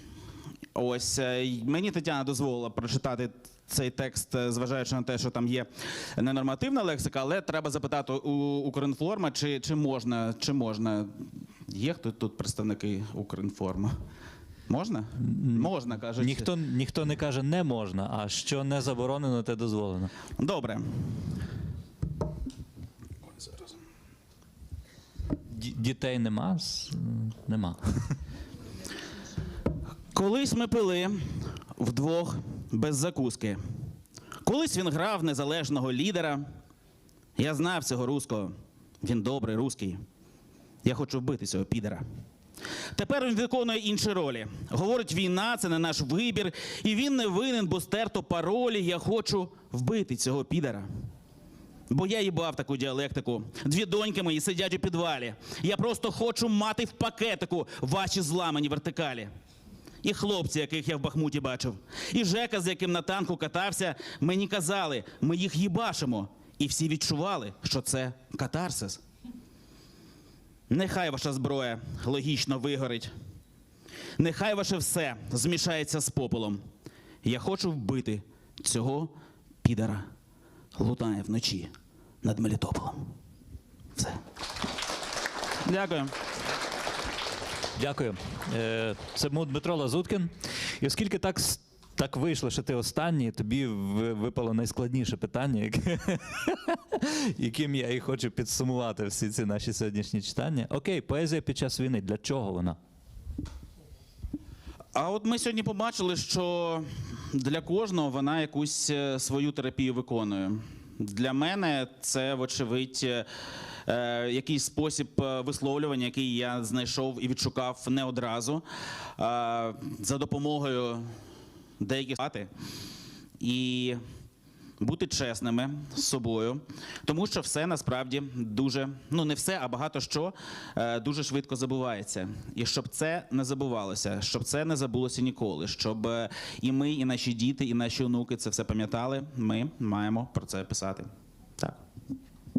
Ось е, мені Тетяна дозволила прочитати цей текст, е, зважаючи на те, що там є ненормативна лексика, але треба запитати у Укрінформа, чи, чи можна, чи можна. Є хто тут представники Укрінформа? Можна? Можна, кажуть. Ніхто, ніхто не каже не можна, а що не заборонено, те дозволено. Добре. Дітей нема? Нема. Колись ми пили вдвох без закуски. Колись він грав незалежного лідера. Я знав цього руського. Він добрий руський. Я хочу вбити цього підера. Тепер він виконує інші ролі. Говорить, війна це не наш вибір, і він не винен, бо стерто паролі. Я хочу вбити цього підера. Бо я їбав таку діалектику. Дві доньки мої сидять у підвалі. Я просто хочу мати в пакетику ваші зламані вертикалі. І хлопці, яких я в Бахмуті бачив, і Жека, з яким на танку катався, мені казали, ми їх їбашимо. І всі відчували, що це катарсис. Нехай ваша зброя логічно вигорить. Нехай ваше все змішається з попелом. Я хочу вбити цього підара. Лутає вночі над Мелітополем. Все. Дякую. Дякую. Е, Це був Дмитро Лазуткін. І оскільки так, так вийшло, що ти останній, тобі випало найскладніше питання, яким я і хочу підсумувати всі ці наші сьогоднішні читання. Окей, поезія під час війни. Для чого вона? А от ми сьогодні побачили, що для кожного вона якусь е, свою терапію виконує. Для мене це, вочевидь, е, е, якийсь спосіб е, висловлювання, який я знайшов і відшукав не одразу, а за допомогою деяких фати. І бути чесними з собою, тому що все насправді дуже, ну не все, а багато що е, дуже швидко забувається. І щоб це не забувалося, щоб це не забулося ніколи, щоб е, і ми, і наші діти, і наші онуки це все пам'ятали. Ми маємо про це писати.